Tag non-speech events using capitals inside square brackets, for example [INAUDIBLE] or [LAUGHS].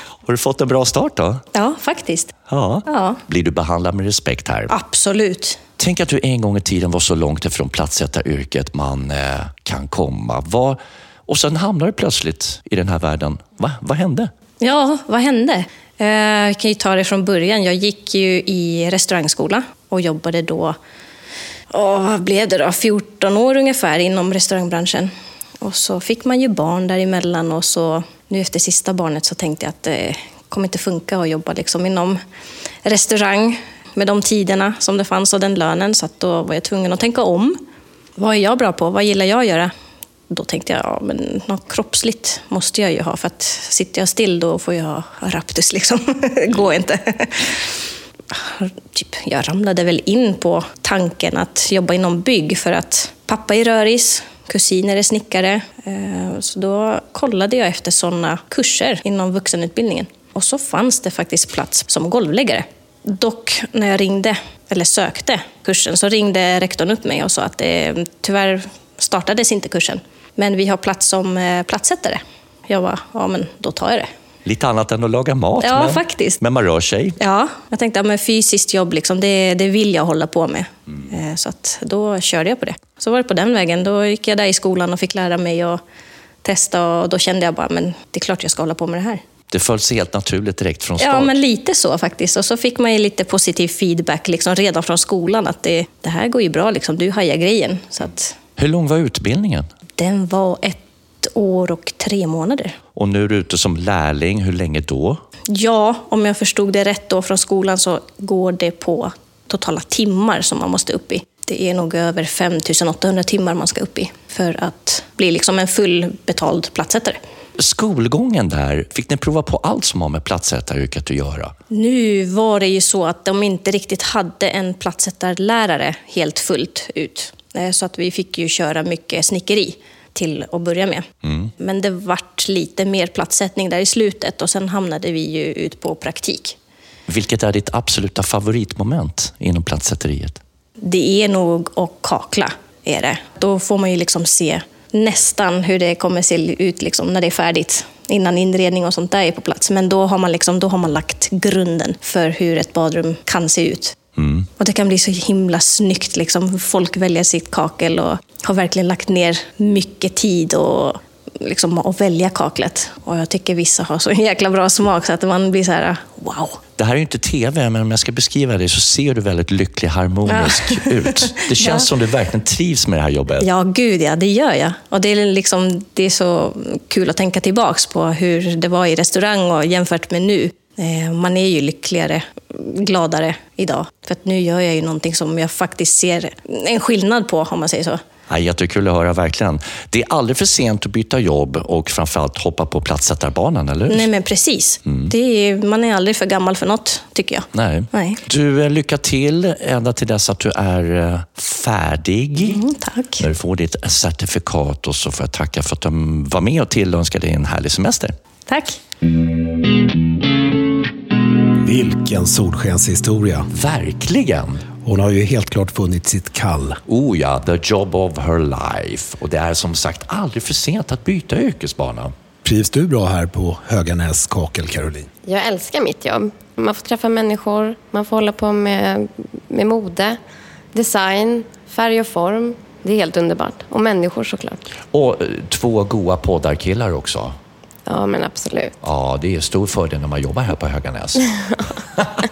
Har du fått en bra start då? ja, faktiskt. Ja. Ja. Blir du behandlad med respekt här? Absolut. Tänk att du en gång i tiden var så långt ifrån platsättaryrket man eh, kan komma. Vad- och sen hamnar du plötsligt i den här världen. Va? Vad hände? Ja, vad hände? Eh, Jag kan ju ta det från början. Jag gick ju i restaurangskola och jobbade då, åh, vad blev det då, 14 år ungefär inom restaurangbranschen. Och så fick man ju barn däremellan och så nu efter sista barnet så tänkte jag att det kommer inte funka att jobba liksom inom restaurang med de tiderna som det fanns och den lönen. Så att då var jag tvungen att tänka om. Vad är jag bra på? Vad gillar jag att göra? Då tänkte jag, ja, men något kroppsligt måste jag ju ha, för att sitter jag still då får jag ha raptus liksom. [LAUGHS] Det går inte. Typ, jag ramlade väl in på tanken att jobba inom bygg för att pappa är röris, kusiner är snickare. Eh, Så då kollade jag efter sådana kurser inom vuxenutbildningen. Och så fanns det faktiskt plats som golvläggare. Dock, när jag ringde, eller sökte kursen, så ringde rektorn upp mig och sa att eh, tyvärr startades inte kursen. Men vi har plats som eh, platssättare. Jag var, ja men då tar jag det. Lite annat än att laga mat. Ja, men, faktiskt. Men man rör sig. Ja, jag tänkte att men fysiskt jobb, liksom, det, det vill jag hålla på med. Eh, Så att då körde jag på det. Så var det på den vägen. Då gick jag där i skolan och fick lära mig och testa och då kände jag bara, men det är klart jag ska hålla på med det här. Det föll sig helt naturligt direkt från start. Ja, men lite så faktiskt. Och så fick man ju lite positiv feedback liksom, redan från skolan att det, det här går ju bra, liksom. du hajar grejen. Så att, Hur lång var utbildningen? den var ett år och tre månader. Och nu är du ute som lärling. Hur länge då? Ja, om jag förstod det rätt då från skolan så går det på totala timmar som man måste upp i. Det är nog över 5800 timmar man ska upp i för att bli liksom en fullbetald platssättare. Skolgången där, fick ni prova på allt som har med platsättaryrket att göra? Nu var det ju så att de inte riktigt hade en platssättarlärare helt fullt ut. Eh, Så att vi fick ju köra mycket snickeri till att börja med. Men det vart lite mer platssättning där i slutet och sen hamnade vi ju ut på praktik. Vilket är ditt absoluta favoritmoment inom platsätteriet? Det är nog och kakla, är det. Då får man ju liksom se nästan hur det kommer se ut liksom när det är färdigt. Innan inredning och sånt där är på plats. Men då har man, liksom, då har man lagt grunden för hur ett badrum kan se ut. Och det kan bli så himla snyggt. Liksom. Folk väljer sitt kakel och har verkligen lagt ner mycket tid och liksom att välja kaklet. Och jag tycker vissa har så jäkla bra smak så att man blir så här, wow. Det här är ju inte TV, men om jag ska beskriva dig så ser du väldigt lycklig, harmonisk ut. Det känns [LAUGHS] Ja. som du verkligen trivs med det här jobbet. Ja, gud ja, det gör jag. Och det är, liksom, det är så kul att tänka tillbaks på hur det var i restaurang och jämfört med nu. Eh, Man är ju lyckligare, gladare idag. För att nu gör jag ju någonting som jag faktiskt ser en skillnad på, om man säger så. Ja, jättekul att höra, verkligen. Det är aldrig för sent att byta jobb och framförallt hoppa på platssättarbanan, eller hur? Nej, men precis. Det är, man är aldrig för gammal för något, tycker jag. Nej. Nej. Du, eh, lycka till ända till dess att du är eh, färdig. Mm, tack. När du får ditt certifikat och så får jag tacka för att de var med och tillönskade dig en härlig semester. Tack. Vilken solskenshistoria. Verkligen! Hon har ju helt klart funnit sitt kall. Oh ja, the job of her life. Och det är som sagt aldrig för sent att byta yrkesbana. Trivs du bra här på Höganäs kakel, Caroline? Jag älskar mitt jobb. Man får träffa människor, man får hålla på med, med mode, design, färg och form. Det är helt underbart. Och människor såklart. Och eh, två goa poddarkillar också. Ja, men absolut. Ja, det är stor fördel när man jobbar här på Höganäs.